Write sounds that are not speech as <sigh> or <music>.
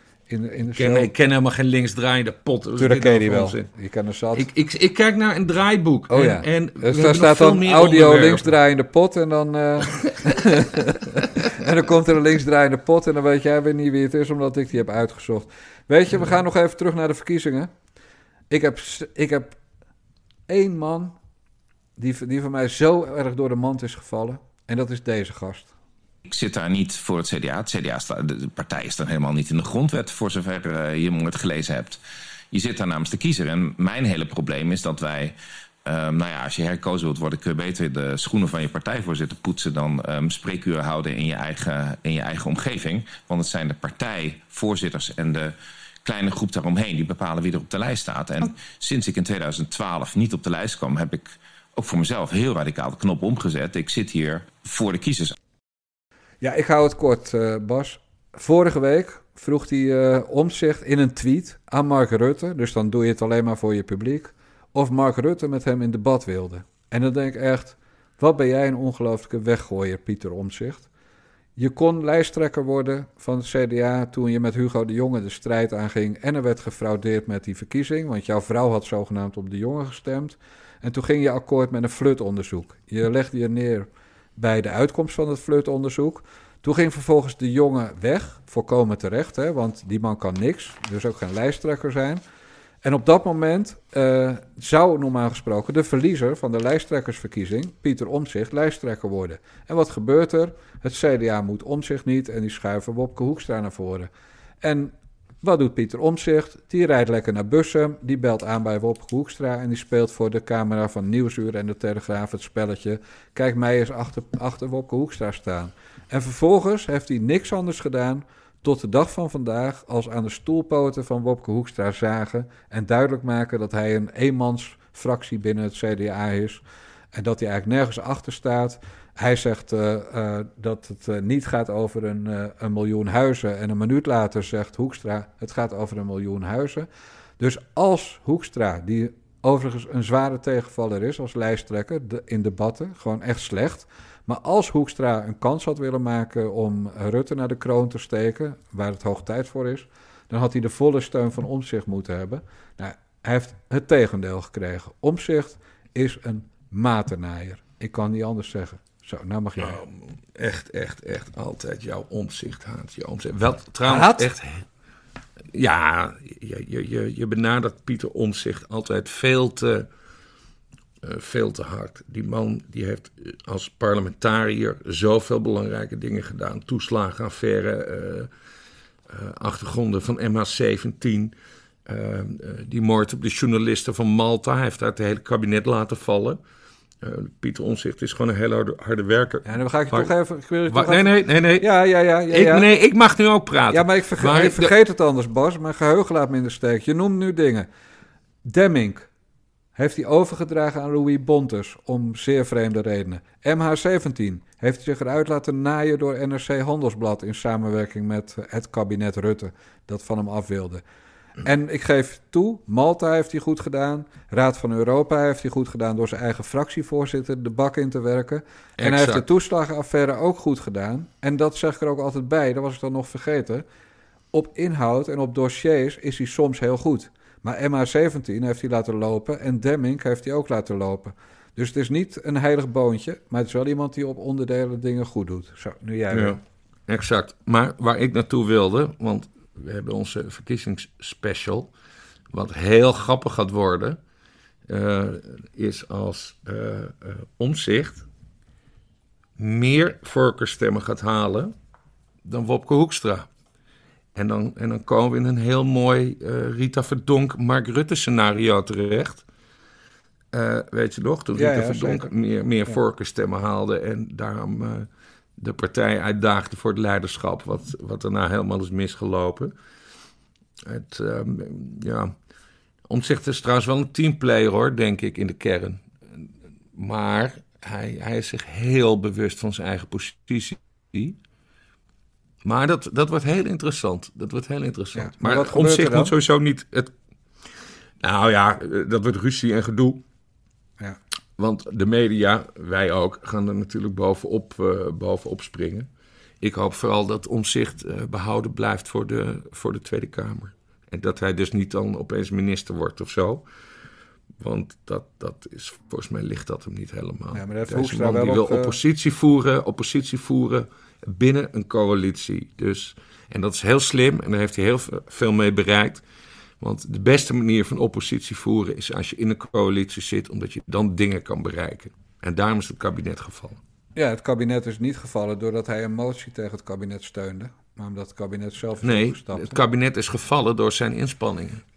in, in de ik, ken, ik ken helemaal geen linksdraaiende pot. Tuurlijk ken je die wel. Je kan er zat. Ik, ik, ik kijk naar een draaiboek. Oh en, ja. En dus daar staat dan audio linksdraaiende pot en dan... Uh, <laughs> en dan komt er een linksdraaiende pot en dan weet jij weer niet wie het is, omdat ik die heb uitgezocht. Weet je, we gaan nog even terug naar de verkiezingen. Ik heb, ik heb één man die, die van mij zo erg door de mand is gevallen. En dat is deze gast. Ik zit daar niet voor het CDA. Het CDA staat, de partij is dan helemaal niet in de grondwet, voor zover uh, je het gelezen hebt. je zit daar namens de kiezer. En mijn hele probleem is dat wij Um, nou ja, als je herkozen wilt worden, kun je beter de schoenen van je partijvoorzitter poetsen dan um, spreekuren houden in je, eigen, in je eigen omgeving. Want het zijn de partijvoorzitters en de kleine groep daaromheen die bepalen wie er op de lijst staat. En oh. sinds ik in 2012 niet op de lijst kwam, heb ik ook voor mezelf heel radicaal de knop omgezet. Ik zit hier voor de kiezers. Ja, ik hou het kort, uh, Bas. Vorige week vroeg hij uh, omzicht in een tweet aan Mark Rutte. Dus dan doe je het alleen maar voor je publiek of Mark Rutte met hem in debat wilde. En dan denk ik echt, wat ben jij een ongelooflijke weggooier, Pieter Omzicht. Je kon lijsttrekker worden van het CDA toen je met Hugo de Jonge de strijd aanging en er werd gefraudeerd met die verkiezing, want jouw vrouw had zogenaamd op de Jonge gestemd. En toen ging je akkoord met een flutonderzoek. Je legde je neer bij de uitkomst van het flutonderzoek. Toen ging vervolgens de jongen weg, volkomen terecht, hè, want die man kan niks, dus ook geen lijsttrekker zijn. En op dat moment uh, zou normaal gesproken de verliezer van de lijsttrekkersverkiezing, Pieter Omzicht, lijsttrekker worden. En wat gebeurt er? Het CDA moet Omzicht niet en die schuiven Wopke Hoekstra naar voren. En wat doet Pieter Omzicht? Die rijdt lekker naar Bussum, die belt aan bij Wopke Hoekstra en die speelt voor de camera van Nieuwsuur en de Telegraaf het spelletje. Kijk mij eens achter, achter Wopke Hoekstra staan. En vervolgens heeft hij niks anders gedaan tot de dag van vandaag als aan de stoelpoten van Wopke Hoekstra zagen en duidelijk maken dat hij een eenmansfractie binnen het CDA is en dat hij eigenlijk nergens achter staat. Hij zegt uh, uh, dat het uh, niet gaat over een, een miljoen huizen en een minuut later zegt Hoekstra het gaat over een miljoen huizen. Dus als Hoekstra, die overigens een zware tegenvaller is als lijsttrekker in debatten, gewoon echt slecht maar als Hoekstra een kans had willen maken om Rutte naar de kroon te steken, waar het hoog tijd voor is, dan had hij de volle steun van Omzicht moeten hebben. Nou, hij heeft het tegendeel gekregen. Omzicht is een matenaaier. Ik kan niet anders zeggen. Zo, nou mag jij. Nou, echt, echt, echt altijd jouw omzicht haat. Je omzicht. Wel, trouwens, haat? echt. Ja, je, je, je, je benadert Pieter Omzicht altijd veel te uh, veel te hard. Die man die heeft eh, als parlementariër zoveel belangrijke dingen gedaan. Toeslagenaffaire, uh, achtergronden van MH17. die moord op de journalisten van Malta. Hij heeft daar het hele kabinet laten vallen. Pieter Omzicht is gewoon een hele harde, harde werker. Ja, dan ga ik je toch even... Ik wil toch nee, nee, nee, nee. Ja, ja, ja. ja, Ik, nee, ik mag nu ook praten. Ja, maar ik vergeet, ik vergeet het anders, Bas. Mijn geheugen laat me in de steek. Je noemt nu dingen. Demming, heeft hij overgedragen aan Louis Bontes om zeer vreemde redenen. MH17 heeft hij zich eruit laten naaien door NRC Handelsblad in samenwerking met het kabinet Rutte, dat van hem af wilde. En ik geef toe, Malta heeft hij goed gedaan. Raad van Europa heeft hij goed gedaan door zijn eigen fractievoorzitter de bak in te werken. En hij heeft de toeslagenaffaire ook goed gedaan. En dat zeg ik er ook altijd bij, dat was ik dan nog vergeten. Op inhoud en op dossiers is hij soms heel goed. Maar MH17 heeft hij laten lopen en Demming heeft hij ook laten lopen. Dus het is niet een heilig boontje, maar het is wel iemand die op onderdelen dingen goed doet. Zo, nu jij ja, Exact. Maar waar ik naartoe wilde, want we hebben onze verkiezingsspecial, wat heel grappig gaat worden, uh, is als uh, uh, omzicht meer voorkeurstemmen gaat halen dan Wopke Hoekstra. En dan, en dan komen we in een heel mooi Rita Verdonk, Mark Rutte scenario terecht. Uh, weet je nog, toen Rita ja, Verdonk meer, meer ja. voorkeurstemmen haalde en daarom uh, de partij uitdaagde voor het leiderschap, wat, wat daarna helemaal is misgelopen. Het, um, ja, Omtzigt is trouwens wel een teamplayer hoor, denk ik, in de kern. Maar hij, hij is zich heel bewust van zijn eigen positie. Maar dat, dat wordt heel interessant. Dat wordt heel interessant. maar maar omzicht moet sowieso niet. Het... Nou ja, dat wordt ruzie en gedoe. Want de media, wij ook, gaan er natuurlijk bovenop, uh, bovenop springen. Ik hoop vooral dat omzicht uh, behouden blijft voor de, voor de Tweede Kamer. En dat hij dus niet dan opeens minister wordt of zo. Want dat, dat is, volgens mij ligt dat hem niet helemaal. Ja, maar dat heeft man, wel die wil oppositie voeren, oppositie voeren binnen een coalitie. Dus, en dat is heel slim en daar heeft hij heel veel mee bereikt. Want de beste manier van oppositie voeren is als je in een coalitie zit, omdat je dan dingen kan bereiken. En daarom is het kabinet gevallen. Ja, het kabinet is niet gevallen doordat hij een motie tegen het kabinet steunde, maar omdat het kabinet zelf is Nee, het kabinet is gevallen door zijn inspanningen.